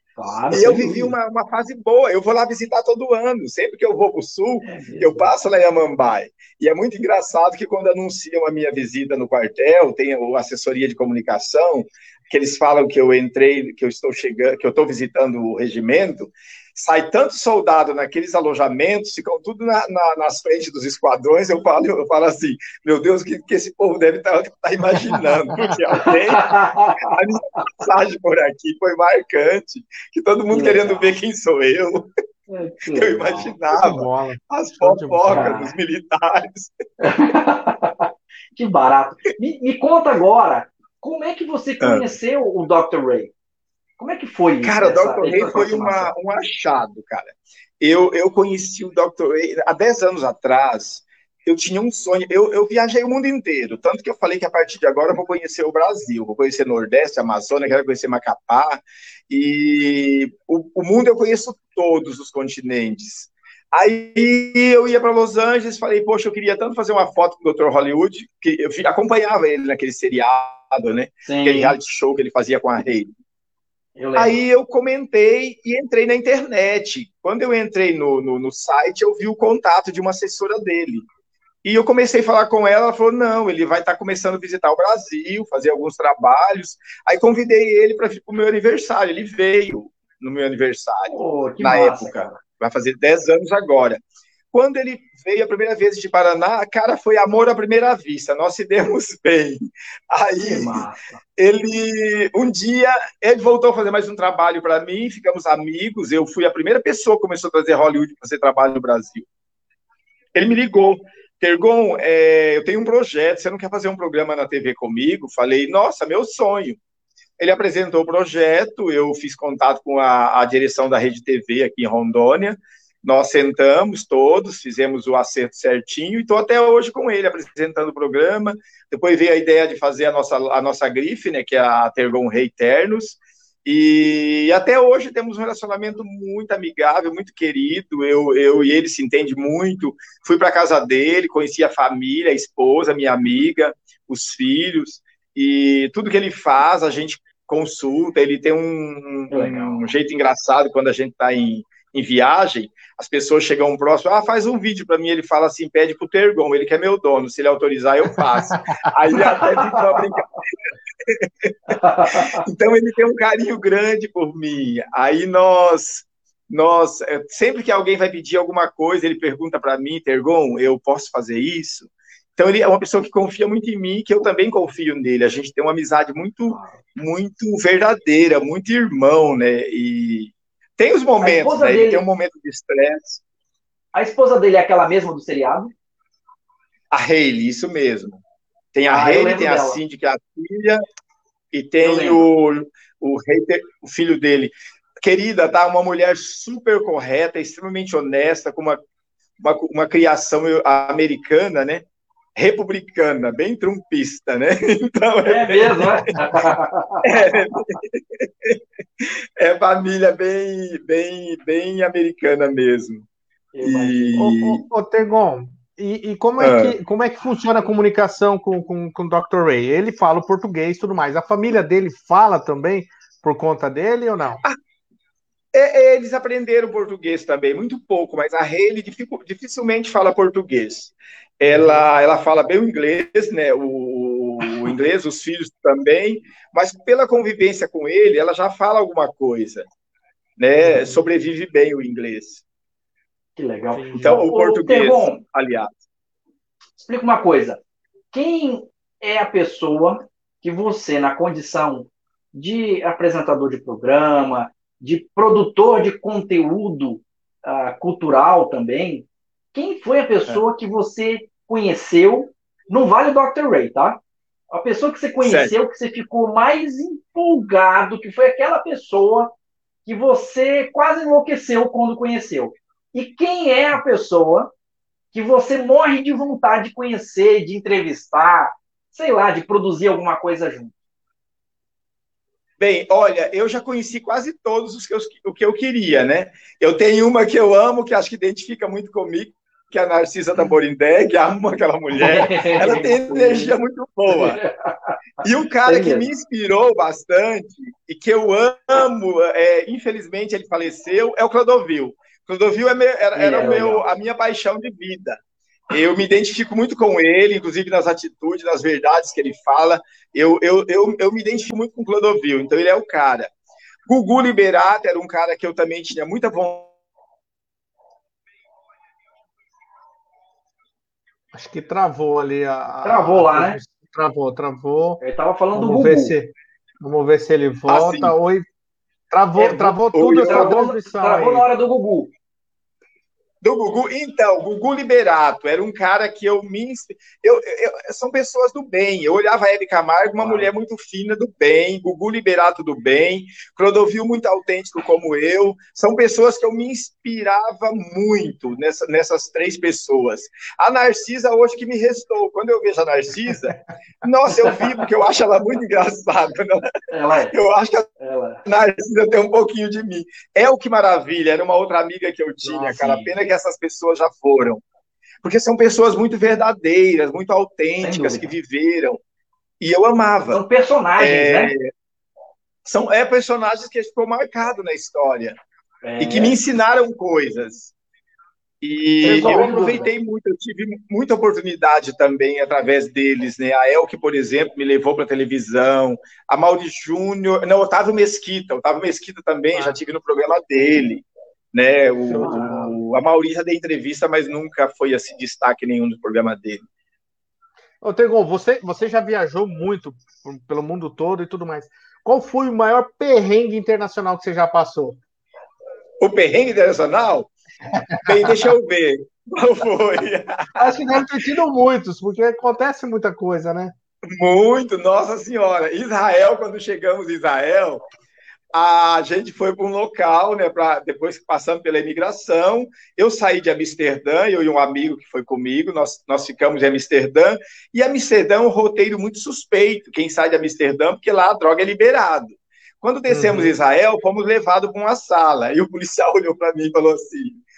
Claro, e eu vivi uma, uma, fase boa. Eu vou lá visitar todo ano. Sempre que eu vou para o sul, é eu passo lá em Amambai. E é muito engraçado que quando anunciam a minha visita no quartel, tem a assessoria de comunicação, que eles falam que eu entrei, que eu estou chegando, que eu estou visitando o regimento sai tanto soldado naqueles alojamentos, ficam tudo na, na, nas frentes dos esquadrões, eu falo, eu falo assim, meu Deus, o que, que esse povo deve estar tá, tá imaginando? Porque alguém, a minha passagem por aqui foi marcante, que todo mundo querendo ver quem sou eu. É, eu imaginava as fofocas dos militares. que barato. Me, me, conta agora, como é que você ah. conheceu ah. o Dr. Ray? Como é que foi isso? Cara, o Dr. Ray foi uma, um achado, cara. Eu, eu conheci o Dr. Ray há 10 anos atrás. Eu tinha um sonho. Eu, eu viajei o mundo inteiro. Tanto que eu falei que a partir de agora eu vou conhecer o Brasil. Vou conhecer Nordeste, Amazônia, quero conhecer Macapá. E o, o mundo eu conheço todos os continentes. Aí eu ia para Los Angeles, falei, poxa, eu queria tanto fazer uma foto com o Dr. Hollywood, que eu acompanhava ele naquele seriado, né? Sim. Aquele reality show que ele fazia com a Rei. Eu Aí eu comentei e entrei na internet. Quando eu entrei no, no, no, site, eu vi o contato de uma assessora dele. E eu comecei a falar com ela, ela falou: não, ele vai estar tá começando a visitar o Brasil, fazer alguns trabalhos. Aí convidei ele para o meu aniversário. Ele veio no meu aniversário, oh, na massa, época. Cara. Vai fazer 10 anos agora. Quando ele veio a primeira vez de Paraná, cara, foi amor à primeira vista. Nós se demos bem. Aí, ele, um dia, ele voltou a fazer mais um trabalho para mim, ficamos amigos. Eu fui a primeira pessoa que começou a trazer Hollywood para fazer trabalho no Brasil. Ele me ligou. Tergon, é, eu tenho um projeto, você não quer fazer um programa na TV comigo? Falei, nossa, meu sonho. Ele apresentou o projeto, eu fiz contato com a, a direção da Rede TV aqui em Rondônia, nós sentamos todos, fizemos o acerto certinho e estou até hoje com ele apresentando o programa. Depois veio a ideia de fazer a nossa, a nossa grife, né, que é a Tergon Rei Ternos. E até hoje temos um relacionamento muito amigável, muito querido. Eu, eu e ele se entende muito. Fui para casa dele, conheci a família, a esposa, minha amiga, os filhos. E tudo que ele faz, a gente consulta. Ele tem um, um jeito engraçado quando a gente está em, em viagem, as pessoas chegam próximo, ah, faz um vídeo para mim, ele fala assim, pede pro Tergon, ele que é meu dono, se ele autorizar, eu faço. Aí até ficou uma brincadeira. então ele tem um carinho grande por mim. Aí nós, nós, é, sempre que alguém vai pedir alguma coisa, ele pergunta para mim, Tergon, eu posso fazer isso? Então ele é uma pessoa que confia muito em mim, que eu também confio nele. A gente tem uma amizade muito, muito verdadeira, muito irmão, né? E tem os momentos, né? Dele... Ele tem um momento de estresse. A esposa dele é aquela mesma do seriado? A Hayley, isso mesmo. Tem a ah, Hayley, tem dela. a Cindy, que é a filha, e tem o, o, hater, o filho dele. Querida, tá? Uma mulher super correta, extremamente honesta, com uma, uma, uma criação americana, né? Republicana, bem trumpista, né? Então, é, é mesmo, é? é, é família bem, bem, bem americana mesmo. E... Ô, ô, ô Tegon, e, e, como, é que, ah. como é que funciona a comunicação com, com, com o Dr. Ray? Ele fala o português e tudo mais. A família dele fala também por conta dele ou não? Ah, é, é, eles aprenderam português também, muito pouco, mas a Hayley dificilmente fala português. Ela, ela fala bem o inglês, né? O, o inglês, os filhos também, mas pela convivência com ele, ela já fala alguma coisa, né? Sobrevive bem o inglês. Que legal. Então, o, o português, bom, aliás. Explica uma coisa. Quem é a pessoa que você, na condição de apresentador de programa, de produtor de conteúdo uh, cultural também, quem foi a pessoa é. que você conheceu? Não vale o Dr. Ray, tá? A pessoa que você conheceu, certo. que você ficou mais empolgado, que foi aquela pessoa que você quase enlouqueceu quando conheceu. E quem é a pessoa que você morre de vontade de conhecer, de entrevistar, sei lá, de produzir alguma coisa junto? Bem, olha, eu já conheci quase todos os que eu, o que eu queria, né? Eu tenho uma que eu amo, que acho que identifica muito comigo, que é a Narcisa Tamborindé, que amo aquela mulher. Ela tem energia muito boa. E o cara que me inspirou bastante e que eu amo, é, infelizmente ele faleceu, é o Clodovil. Clodovil é era, era é, meu, a minha paixão de vida. Eu me identifico muito com ele, inclusive nas atitudes, nas verdades que ele fala. Eu, eu, eu, eu me identifico muito com o Clodovil, então ele é o cara. Gugu Liberato era um cara que eu também tinha muita vontade. Acho que travou ali a. Travou lá, né? Travou, travou. Ele estava falando vamos do ver Gugu. Se, vamos ver se ele volta. Ah, Oi. Travou, é, travou tudo essa transmissão. Travou aí. na hora do Gugu. Do Gugu, então, Gugu Liberato era um cara que eu me. Eu, eu, são pessoas do bem. Eu olhava a Hebe Camargo, uma ah. mulher muito fina do bem, Gugu Liberato do bem, Clodovil muito autêntico como eu. São pessoas que eu me inspirava muito nessa, nessas três pessoas. A Narcisa, hoje que me restou. Quando eu vejo a Narcisa, nossa, eu vi, porque eu acho ela muito engraçada. Né? Ela é. Eu acho que a ela. Narcisa tem um pouquinho de mim. É o que maravilha, era uma outra amiga que eu tinha, nossa, cara. Pena que essas pessoas já foram. Porque são pessoas muito verdadeiras, muito autênticas, que viveram. E eu amava. São personagens, é, né? São é, personagens que ficou marcado na história. É. E que me ensinaram coisas. E eu aproveitei muito, eu tive muita oportunidade também através deles, né? A Elke, por exemplo, me levou para televisão, a Mauri Júnior, não, Otávio Mesquita, Otávio Mesquita também, ah. já tive no programa dele né? O, o, a Maurícia deu entrevista, mas nunca foi assim destaque nenhum do programa dele. Ô, Tegon, você, você já viajou muito pelo mundo todo e tudo mais. Qual foi o maior perrengue internacional que você já passou? O perrengue internacional? Bem, deixa eu ver. Qual foi? Acho que deve ter tido muitos, porque acontece muita coisa, né? Muito, nossa senhora. Israel, quando chegamos em Israel, a gente foi para um local, né, para depois passando pela imigração, eu saí de Amsterdã, eu e um amigo que foi comigo, nós, nós ficamos em Amsterdã, e Amsterdã é um roteiro muito suspeito, quem sai de Amsterdã, porque lá a droga é liberado. Quando descemos uhum. em Israel, fomos levados para uma sala, e o policial olhou para mim e falou assim,